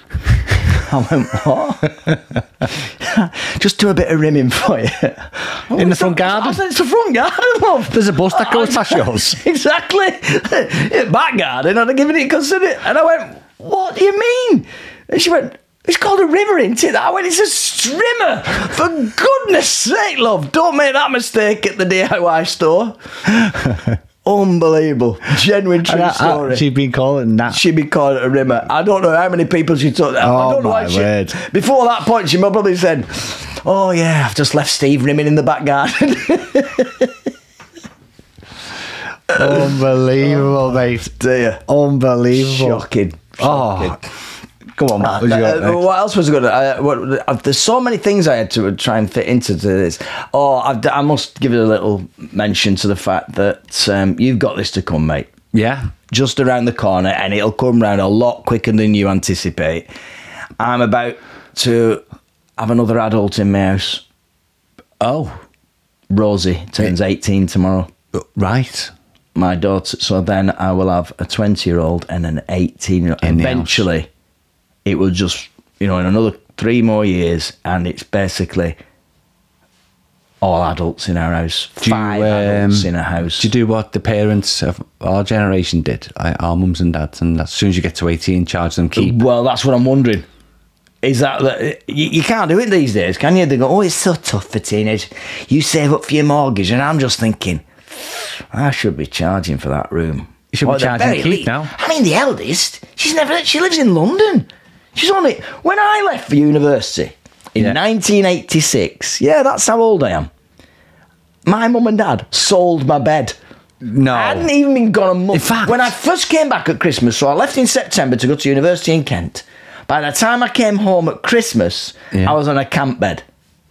I went, "What? just do a bit of rimming for you." In the front I garden? said, Oh, it's the front garden, love. There's a bus that goes past yours. exactly. Yeah, Back garden, I'd have given it consider. And I went, what do you mean? And she went, it's called a river, isn't it? I went, it's a strimmer. For goodness sake, love, don't make that mistake at the DIY store. Unbelievable. Genuine true story. She's been calling that. She'd be calling it a rimmer. I don't know how many people she took. I Oh, don't know why my she, word. Before that point, she probably said, "Oh yeah, I've just left Steve rimming in the back garden." Unbelievable, mate. Oh, Dear, Unbelievable. shocking. Oh, go on, Matt. What you got Uh, next? what else was good? Uh, what, uh, there's so many things I had to uh, try and fit into this. Oh, I've, d- I must give it a little mention to the fact that um, you've got this to come, mate. yeah. Just around the corner, and it'll come round a lot quicker than you anticipate. I'm about to have another adult in my house. Oh, Rosie turns 18 tomorrow. right. My daughter. So then I will have a 20 year old and an 18 year old. In the house. Eventually, it will just, you know, in another three more years, and it's basically all adults in our house. you, Five um, adults in a house. Do you do what the parents of our generation did, I- our mums and dads, and as soon as you get to 18, charge them keep? Well, that's what I'm wondering. Is that that you, you can't do it these days, can you? They go, oh, it's so tough for teenagers. You save up for your mortgage, and I'm just thinking, I should be charging for that room. You should be Or at the charging very Keith least- now. I mean, the eldest, she's never. She lives in London. She's on it. When I left for university in Yeah. 1986, yeah, that's how old I am. My mum and dad sold my bed. No. I hadn't even been gone a month. In fact- when I first came back at Christmas, so I left in September to go to university in Kent. By the time I came home at Christmas, Yeah. I was on a camp bed.